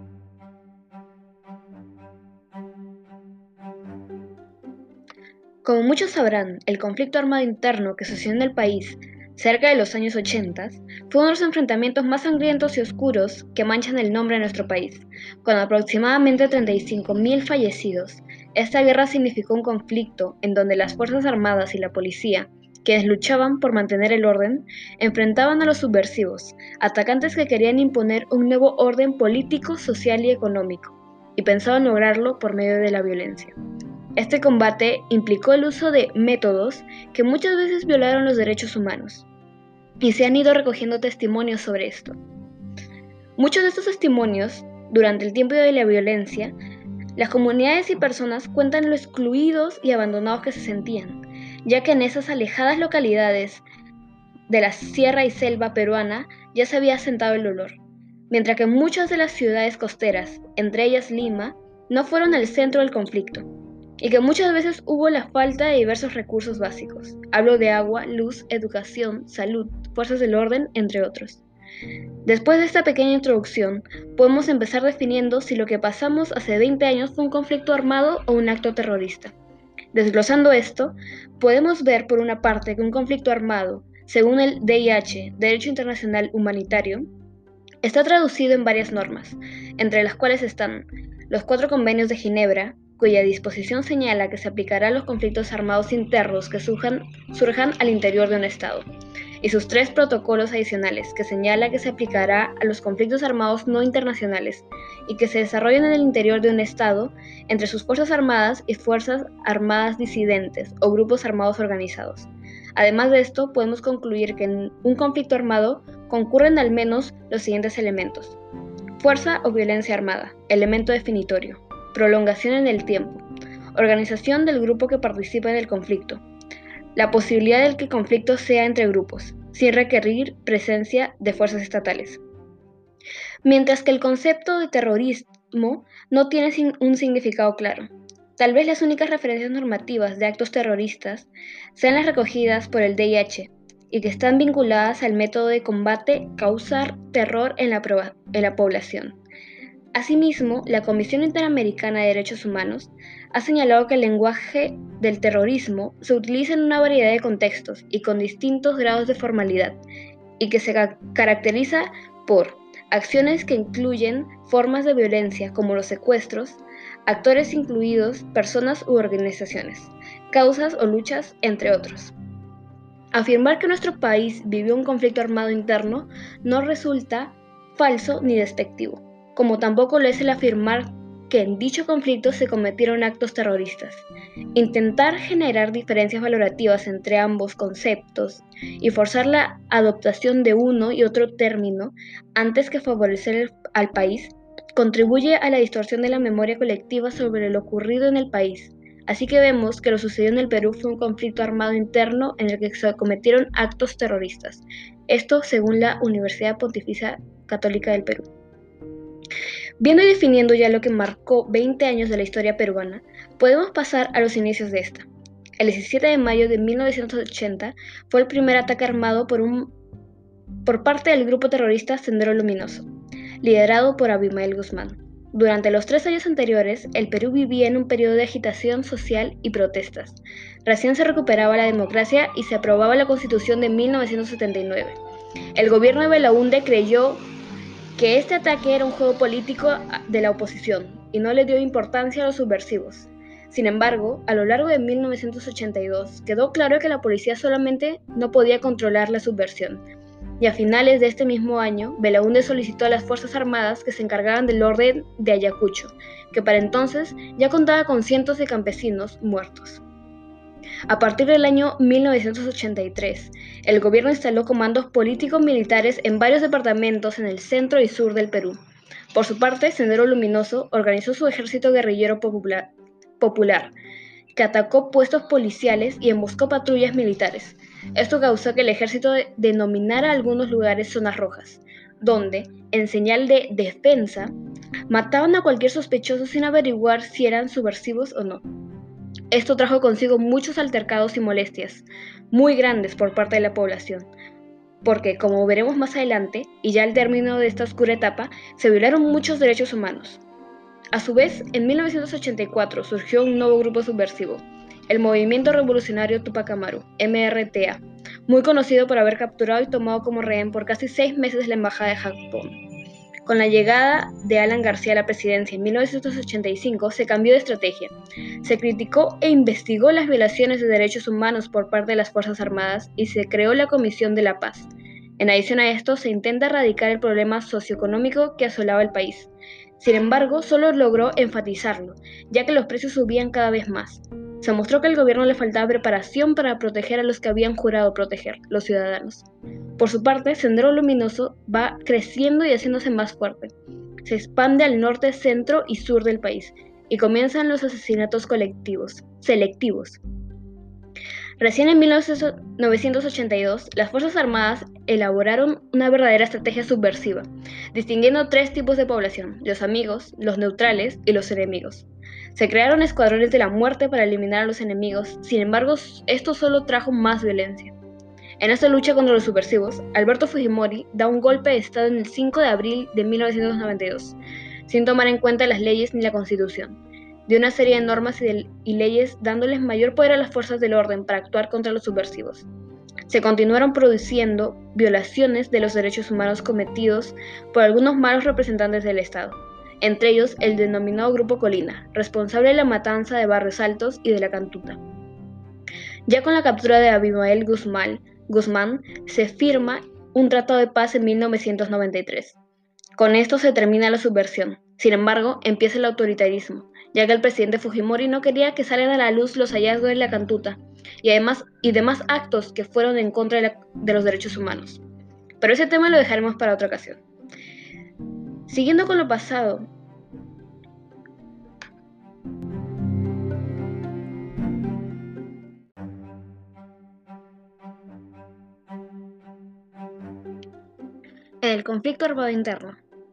Como muchos sabrán, el conflicto armado interno que sucedió en el país cerca de los años 80 fue uno de los enfrentamientos más sangrientos y oscuros que manchan el nombre de nuestro país. Con aproximadamente 35.000 fallecidos, esta guerra significó un conflicto en donde las Fuerzas Armadas y la policía, quienes luchaban por mantener el orden, enfrentaban a los subversivos, atacantes que querían imponer un nuevo orden político, social y económico, y pensaban lograrlo por medio de la violencia. Este combate implicó el uso de métodos que muchas veces violaron los derechos humanos, y se han ido recogiendo testimonios sobre esto. Muchos de estos testimonios, durante el tiempo de la violencia, las comunidades y personas cuentan lo excluidos y abandonados que se sentían, ya que en esas alejadas localidades de la sierra y selva peruana ya se había asentado el dolor, mientras que muchas de las ciudades costeras, entre ellas Lima, no fueron el centro del conflicto y que muchas veces hubo la falta de diversos recursos básicos. Hablo de agua, luz, educación, salud, fuerzas del orden, entre otros. Después de esta pequeña introducción, podemos empezar definiendo si lo que pasamos hace 20 años fue un conflicto armado o un acto terrorista. Desglosando esto, podemos ver por una parte que un conflicto armado, según el DIH, Derecho Internacional Humanitario, está traducido en varias normas, entre las cuales están los cuatro convenios de Ginebra, cuya disposición señala que se aplicará a los conflictos armados internos que surjan, al interior de un Estado, y sus tres protocolos adicionales, que señala que se aplicará a los conflictos armados no internacionales y que se desarrollen en el interior de un Estado entre sus Fuerzas Armadas y Fuerzas Armadas disidentes o grupos armados organizados. Además de esto, podemos concluir que en un conflicto armado concurren al menos los siguientes elementos. Fuerza o violencia armada, elemento definitorio prolongación en el tiempo, organización del grupo que participa en el conflicto, la posibilidad de que el conflicto sea entre grupos, sin requerir presencia de fuerzas estatales. Mientras que el concepto de terrorismo no tiene un significado claro. Tal vez las únicas referencias normativas de actos terroristas sean las recogidas por el DIH y que están vinculadas al método de combate causar terror en la, en la población. Asimismo, la Comisión Interamericana de Derechos Humanos ha señalado que el lenguaje del terrorismo se utiliza en una variedad de contextos y con distintos grados de formalidad, y que se caracteriza por acciones que incluyen formas de violencia como los secuestros, actores incluidos personas u organizaciones, causas o luchas, entre otros. Afirmar que nuestro país vivió un conflicto armado interno no resulta falso ni despectivo como tampoco lo es el afirmar que en dicho conflicto se cometieron actos terroristas. Intentar generar diferencias valorativas entre ambos conceptos y forzar la adoptación de uno y otro término antes que favorecer al país contribuye a la distorsión de la memoria colectiva sobre lo ocurrido en el país. Así que vemos que lo sucedido en el Perú fue un conflicto armado interno en el que se cometieron actos terroristas. Esto según la Universidad Pontificia Católica del Perú. Viendo y definiendo ya lo que marcó 20 años de la historia peruana, podemos pasar a los inicios de esta. El 17 de mayo de 1980 fue el primer ataque armado por, parte del grupo terrorista Sendero Luminoso, liderado por Abimael Guzmán. Durante los tres años anteriores, el Perú vivía en un periodo de agitación social y protestas. Recién se recuperaba la democracia y se aprobaba la Constitución de 1979. El gobierno de Belaúnde creyó que este ataque era un juego político de la oposición y no le dio importancia a los subversivos. Sin embargo, a lo largo de 1982 quedó claro que la policía solamente no podía controlar la subversión, y a finales de este mismo año, Belaúnde solicitó a las Fuerzas Armadas que se encargaran del orden de Ayacucho, que para entonces ya contaba con cientos de campesinos muertos. A partir del año 1983, el gobierno instaló comandos políticos militares en varios departamentos en el centro y sur del Perú. Por su parte, Sendero Luminoso organizó su ejército guerrillero popular, que atacó puestos policiales y emboscó patrullas militares. Esto causó que el ejército denominara algunos lugares zonas rojas, donde, en señal de defensa, mataban a cualquier sospechoso sin averiguar si eran subversivos o no. Esto trajo consigo muchos altercados y molestias, muy grandes por parte de la población, porque, como veremos más adelante, y ya al término de esta oscura etapa, se violaron muchos derechos humanos. A su vez, en 1984 surgió un nuevo grupo subversivo, el Movimiento Revolucionario Tupac Amaru, MRTA, muy conocido por haber capturado y tomado como rehén por casi seis meses la Embajada de Japón. Con la llegada de Alan García a la presidencia en 1985 se cambió de estrategia. Se criticó e investigó las violaciones de derechos humanos por parte de las Fuerzas Armadas y se creó la Comisión de la Paz. En adición a esto, se intenta erradicar el problema socioeconómico que asolaba el país. Sin embargo, solo logró enfatizarlo, ya que los precios subían cada vez más. Se mostró que al gobierno le faltaba preparación para proteger a los que habían jurado proteger, los ciudadanos. Por su parte, Sendero Luminoso va creciendo y haciéndose más fuerte. Se expande al norte, centro y sur del país, y comienzan los asesinatos colectivos, selectivos. Recién en 1982, las Fuerzas Armadas elaboraron una verdadera estrategia subversiva, distinguiendo tres tipos de población, los amigos, los neutrales y los enemigos. Se crearon escuadrones de la muerte para eliminar a los enemigos, sin embargo, esto solo trajo más violencia. En esta lucha contra los subversivos, Alberto Fujimori da un golpe de Estado en el 5 de abril de 1992, sin tomar en cuenta las leyes ni la Constitución de una serie de normas y, leyes dándoles mayor poder a las fuerzas del orden para actuar contra los subversivos. Se continuaron produciendo violaciones de los derechos humanos cometidos por algunos malos representantes del Estado, entre ellos el denominado Grupo Colina, responsable de la matanza de Barrios Altos y de la Cantuta. Ya con la captura de Abimael Guzmán, Guzmán se firma un tratado de paz en 1993. Con esto se termina la subversión. Sin embargo, empieza el autoritarismo, ya que el presidente Fujimori no quería que salgan a la luz los hallazgos de la cantuta y además y demás actos que fueron en contra de, de los derechos humanos. Pero ese tema lo dejaremos para otra ocasión. Siguiendo con lo pasado, En el conflicto armado interno.